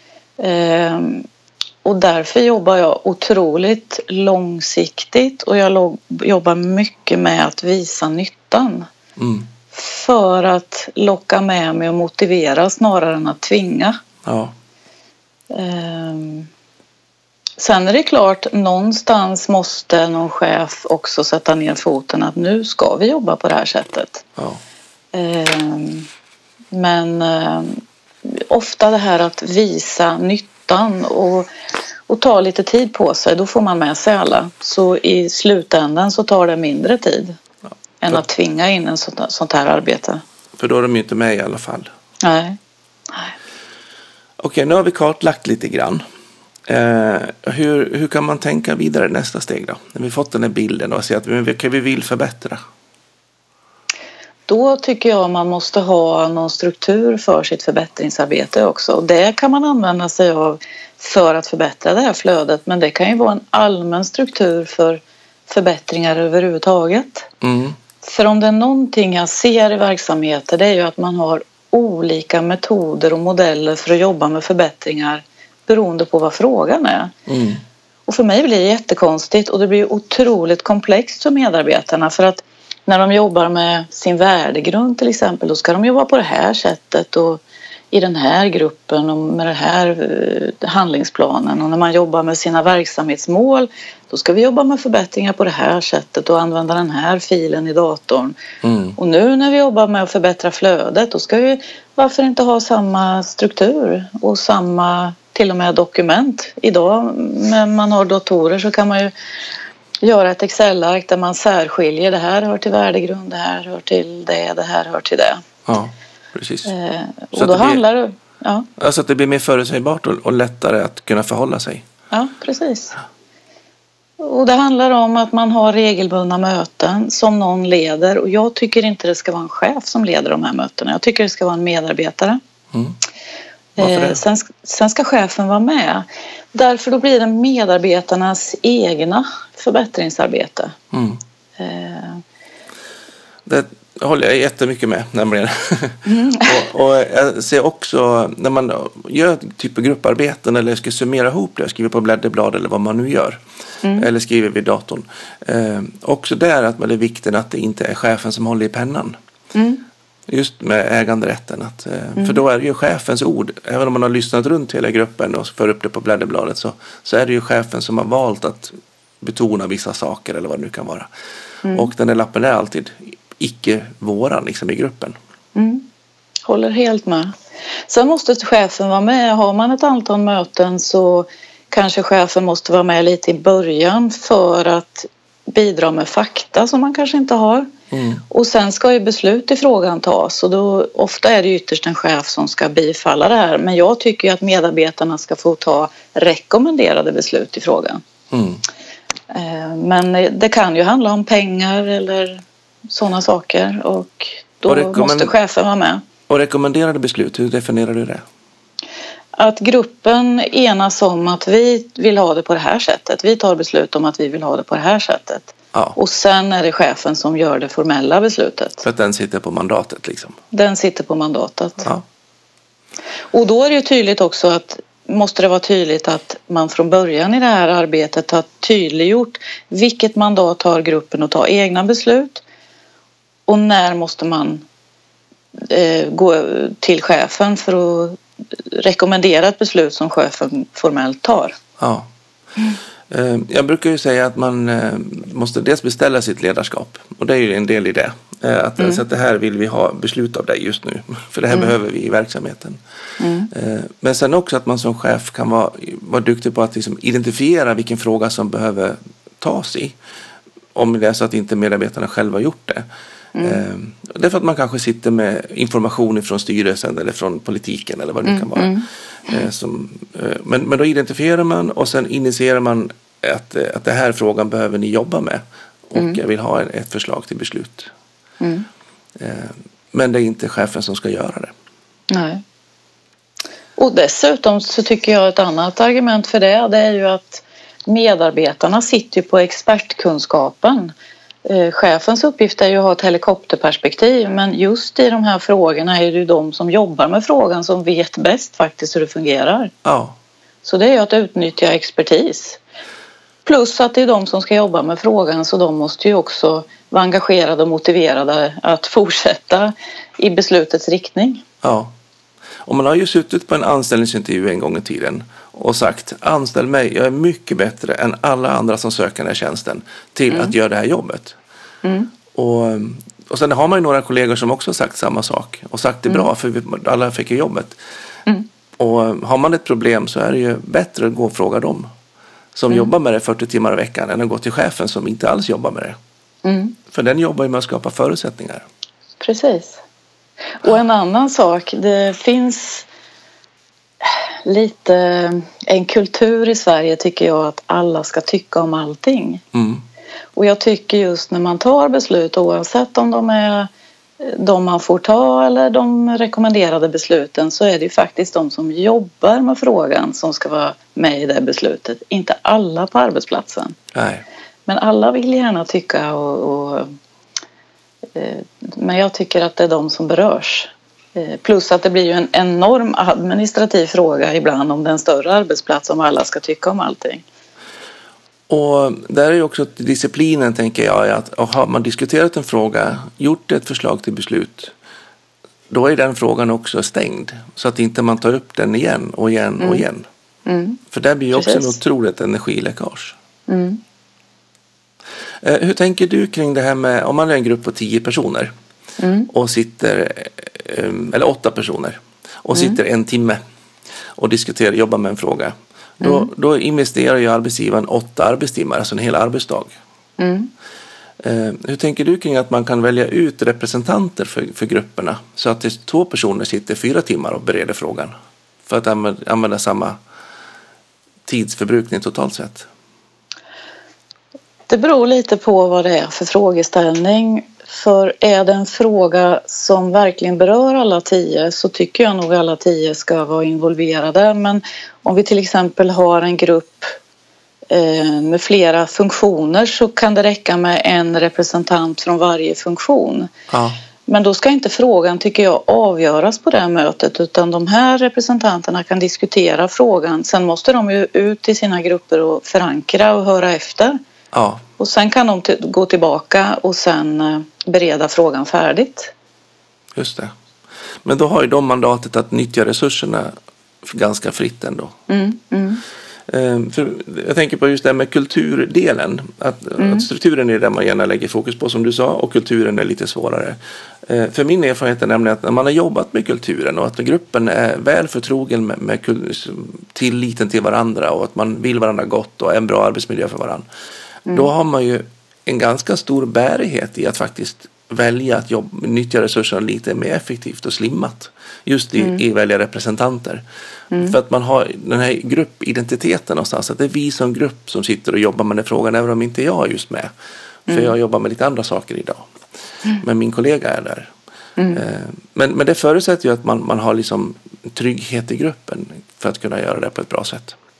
Ehm, och därför jobbar jag otroligt långsiktigt och jag jobbar mycket med att visa nyttan. Mm. För att locka med mig och motivera snarare än att tvinga. Ja. Ehm, Sen är det klart, någonstans måste någon chef också sätta ner foten att nu ska vi jobba på det här sättet. ja. Ehm, Men ehm, ofta det här att visa nyttan och, och ta lite tid på sig, då får man med sig alla. Så i slutändan så tar det mindre tid än att tvinga in en sånt, sånt här arbete. För då är de ju inte med i alla fall. Nej. Okej, nu har vi kartlagt lite grann. Eh, hur, hur kan man tänka vidare nästa steg då? När vi fått den här bilden och ser att vi, vi vill förbättra. Då tycker jag man måste ha någon struktur för sitt förbättringsarbete också. Och det kan man använda sig av för att förbättra det här flödet. Men det kan ju vara en allmän struktur för förbättringar överhuvudtaget. Mm. För om det är någonting jag ser i verksamheter det är ju att man har olika metoder och modeller för att jobba med förbättringar beroende på vad frågan är. Mm. Och för mig blir det jättekonstigt och det blir otroligt komplext för medarbetarna för att när de jobbar med sin värdegrund till exempel då ska de jobba på det här sättet och i den här gruppen och med den här eh, handlingsplanen och när man jobbar med sina verksamhetsmål då ska vi jobba med förbättringar på det här sättet och använda den här filen i datorn. Mm. Och nu när vi jobbar med att förbättra flödet då ska vi varför inte ha samma struktur och samma till och med dokument. Idag när man har datorer så kan man ju göra ett Excel-ark där man särskiljer det här hör till värdegrund, det här hör till det, det här hör till det. Ja, precis. Eh, Så och att då det handlar det... Ja, Alltså att det blir mer förutsägbart och, och lättare att kunna förhålla sig. ja, precis. Och det handlar om att man har regelbundna möten som någon leder och jag tycker inte det ska vara en chef som leder de här mötena. Jag tycker det ska vara en medarbetare. Mm. Eh, sen, sen ska chefen vara med. Därför då blir det medarbetarnas egna förbättringsarbete. Mm. Eh, Det håller jag jättemycket med nämligen. och, och jag ser också när man gör typ av grupparbeten eller ska summera ihop det, skriver på blädderblad eller vad man nu gör. Eller skriver vid datorn. Eh, också där att man är vikten att det inte är chefen som håller i pennan. mm, Just med äganderätten. Att, eh, För då är det ju chefens ord. Även om man har lyssnat runt hela gruppen och för upp det på blädderbladet så, så är det ju chefen som har valt att betona vissa saker eller vad det nu kan vara. Och den där lappen är alltid icke våran liksom, i gruppen. mm. Håller helt med. Sen måste chefen vara med. Har man ett antal möten så kanske chefen måste vara med lite i början för att bidra med fakta som man kanske inte har. Mm. Och sen ska ju beslut i frågan tas och då ofta är det ytterst en chef som ska bifalla det här. Men jag tycker ju att medarbetarna ska få ta rekommenderade beslut i frågan. Mm. Eh, Men det kan ju handla om pengar eller sådana saker och då Och måste chefen vara med. Och rekommenderade beslut, hur definierar du det? Att gruppen enas om att vi vill ha det på det här sättet. Vi tar beslut om att vi vill ha det på det här sättet. Ja, Och sen är det chefen som gör det formella beslutet. för att den sitter på mandatet liksom. Den sitter på mandatet. Ja. Och då är det ju tydligt också att måste det vara tydligt att man från början i det här arbetet har tydliggjort vilket mandat har gruppen att ta egna beslut och när måste man eh, gå till chefen för att rekommendera ett beslut som chefen formellt tar. Ja. Eh, jag brukar ju säga att man eh, måste dels beställa sitt ledarskap och det är ju en del i det. Eh, att, mm. Så att det här vill vi ha beslut av dig just nu, för det här mm. behöver vi i verksamheten. Mm. Men sen också att man som chef kan vara, vara duktig på att liksom identifiera vilken fråga som behöver tas i. Om det är så att inte medarbetarna själva gjort det. Mm. Därför att man kanske sitter med information från styrelsen eller från politiken eller vad det mm. kan vara. Mm. Som, men, men då identifierar man och sen initierar man att, att den här frågan behöver ni jobba med. Och mm. jag vill ha ett förslag till beslut. Mm. Men det är inte chefen som ska göra det. Nej. Och dessutom så tycker jag ett annat argument för det, det är ju att medarbetarna sitter på expertkunskapen. Eh, chefens uppgift är ju att ha ett helikopterperspektiv men just i de här frågorna är det ju de som jobbar med frågan som vet bäst faktiskt hur det fungerar. Ja. Så det är ju att utnyttja expertis. Plus att det är de som ska jobba med frågan så de måste ju också vara engagerade och motiverade att fortsätta i beslutets riktning. Ja. Och man har ju suttit på en anställningsintervju en gång i tiden och sagt anställ mig, jag är mycket bättre än alla andra som söker den här tjänsten till mm. att göra det här jobbet. Mm. Och, och sen har man ju några kollegor som också sagt samma sak och sagt det mm. bra för vi, alla fick ju jobbet. Mm. Och har man ett problem så är det ju bättre att gå och fråga dem som mm. jobbar med det 40 timmar i veckan än att gå till chefen som inte alls jobbar med det. Mm. För den jobbar ju med att skapa förutsättningar. Precis. Och en annan sak, det finns lite en kultur i Sverige tycker jag att alla ska tycka om allting. Mm. Och jag tycker just när man tar beslut oavsett om de är de man får ta eller de rekommenderade besluten så är det ju faktiskt de som jobbar med frågan som ska vara med i det beslutet. Inte alla på arbetsplatsen. Nej. Men alla vill gärna tycka och, och eh, men jag tycker att det är de som berörs. Eh, plus att det blir ju en enorm administrativ fråga ibland om det är en större arbetsplats om alla ska tycka om allting. Och där är ju också disciplinen, tänker jag, att har man diskuterat en fråga, gjort ett förslag till beslut, då är den frågan också stängd. Så att inte man tar upp den igen och igen mm. och igen. Mm. För där blir ju också en otroligt energiläckage. Mm. Eh, hur tänker du kring det här med om man är en grupp på tio personer mm. och sitter, eller åtta personer och mm. sitter en timme och diskuterar, jobbar med en fråga. Då, mm. då investerar ju arbetsgivaren åtta arbetstimmar, alltså en hel arbetsdag. Eh, hur tänker du kring att man kan välja ut representanter för, för grupperna så att det två personer sitter fyra timmar och bereder frågan för att använda, använda samma tidsförbrukning totalt sett? Det beror lite på vad det är för frågeställning. För är det en fråga som verkligen berör alla tio så tycker jag nog alla tio ska vara involverade. Men om vi till exempel har en grupp eh, med flera funktioner så kan det räcka med en representant från varje funktion. Ja. Men då ska inte frågan, tycker jag, avgöras på det här mötet utan de här representanterna kan diskutera frågan. Sen måste de ju ut i sina grupper och förankra och höra efter. Ja. Och sen kan de gå tillbaka och sen eh, bereda frågan färdigt. Just det. Men då har ju de mandatet att nyttja resurserna ganska fritt ändå. Mm, mm. Ehm, för jag tänker på just det här med kulturdelen. Att, mm. att, strukturen är det man gärna lägger fokus på som du sa och kulturen är lite svårare. Ehm, för min erfarenhet är nämligen att när man har jobbat med kulturen och att gruppen är väl förtrogen med, med tilliten till varandra och att man vill varandra gott och en bra arbetsmiljö för varandra. Mm. Då har man ju en ganska stor bärighet i att faktiskt välja att jobba, nyttja resurserna lite mer effektivt och slimmat. Just i, mm. i välja representanter. Mm. För att man har den här gruppidentiteten någonstans. Att det är vi som grupp som sitter och jobbar med den frågan även om inte jag är just med. För mm. jag jobbar med lite andra saker idag. Mm. Men min kollega är där. Mm. Eh, men, men det förutsätter ju att man, man har liksom trygghet i gruppen för att kunna göra det på ett bra sätt.